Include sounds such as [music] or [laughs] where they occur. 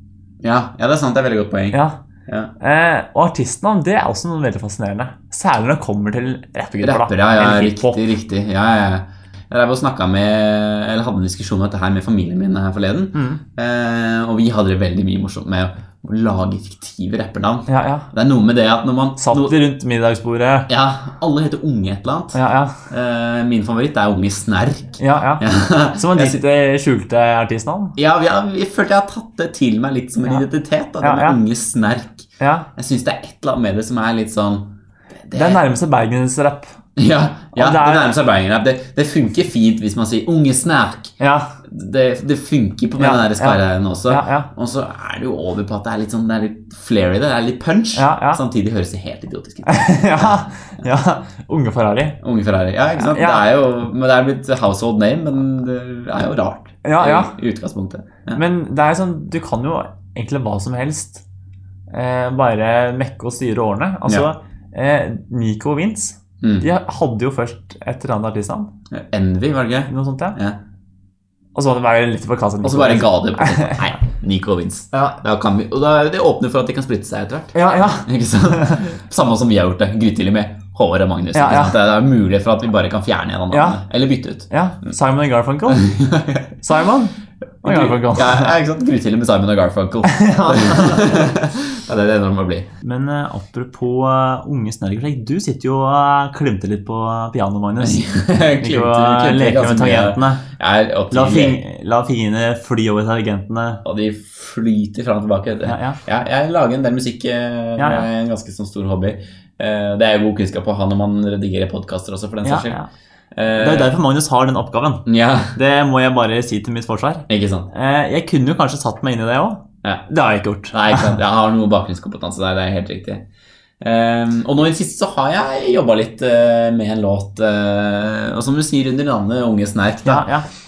Ja, ja, det er sant. Det er et veldig godt poeng. Ja. Ja. Eh, og artistnavn det er også noe veldig fascinerende. Særlig når det kommer til rappegrupper. Rapper, ja, ja, Eller hiphop. riktig, riktig. Ja, ja, ja. Jeg drev og snakket med, eller hadde en diskusjon om dette her med familien min her forleden. Mm. Eh, og vi hadde det veldig mye morsomt med å lage fiktive rappernavn. Ja, ja. Det er noe med det at når man Satt no- de rundt middagsbordet. Ja, alle heter Unge et eller annet. Ja, ja. Eh, min favoritt er Unge Snerk. ja, ja. Ja. [laughs] Som om de sitter i skjulte artistnavn. Ja, vi har- jeg følte jeg har tatt det til meg litt som en Ja. identitet. Da, Ja, den ja. Unge Snerk. Ja. Jeg syns det er et eller annet med det som er litt sånn Det er nærmeste bergensrapp. [laughs] Ja, ja Og det, det er- nærmer seg bergenrapp. Det, det funker fint hvis man sier 'unge snerk'. Ja, Det, det funker på med Ja, den der skarre-en også. ja, ja. Og så er det jo over på at det er litt sånn Det er litt flair i det. Det er litt punch. Ja, ja. Samtidig høres det helt idiotisk ut. [laughs] [laughs] ja, ja. Unge Ferrari. Unge Ferrari. Ja, ikke sant? Ja. Det er jo men det er blitt household name, men det er jo rart. Ja, ja. I utgangspunktet. Ja. Men det er jo sånn, du kan jo egentlig hva som helst. Eh, bare mekke og styre årene. Altså, eh, Nico og Vince Mm. de hadde jo først et eller annet artistnavn. Envy, var det ikke? Noe sånt, ja. Ja. Og så var det bare litt for kastet Og så bare ga det på. Nei, Nico Vince. Ja. Da kan vi, og da, det åpner for at de kan splitte seg etter hvert. Ja, ja. Ikke sant? Samme som vi har gjort det. Grytidlig med Håvard og Magnus. Ja, ikke ja. sant? Det er mulig for at vi bare kan fjerne en av Ja. navnene. Eller bytte ut. ja. Simon og [laughs] Garfunkel. Simon og Garfunkel. Ja, ja, ikke sant? Grytidlig med Simon og [laughs] Garfunkel. ja, det er det det må bli. Men eh, apropos eh, unge snørrprosjekt, du sitter jo og eh, klimter litt på pianoet, [laughs] Magnus. [laughs] Ikke å eh, Klimte- klimte leke ganske med mye. tangentene. Jeg er og La, de- fing la fingrene fly over tangentene. Og de flyter fram og tilbake. vet du. Ja, ja. Ja, jeg lager en del musikk. eh, Det Ja, ja. er en ganske sånn stor hobby. Eh, Det er jo god kunnskap å ha når man redigerer podkaster også, for den Ja, saks skyld. ja. Eh, Det er jo derfor Magnus har den oppgaven. Ja, Det må jeg bare si til mitt forsvar. ikke sant. Eh, Jeg kunne jo kanskje satt meg inn i det òg. Ja. Det har jeg ikke gjort. Nei, ikke sant. Jeg har noe bakgrunnskompetanse der, det er helt riktig. Ehm, og nå i det siste så har jeg jobba litt eh, med en låt, eh, og som du sier under navnet Unge Snerk, Ja, da. ja,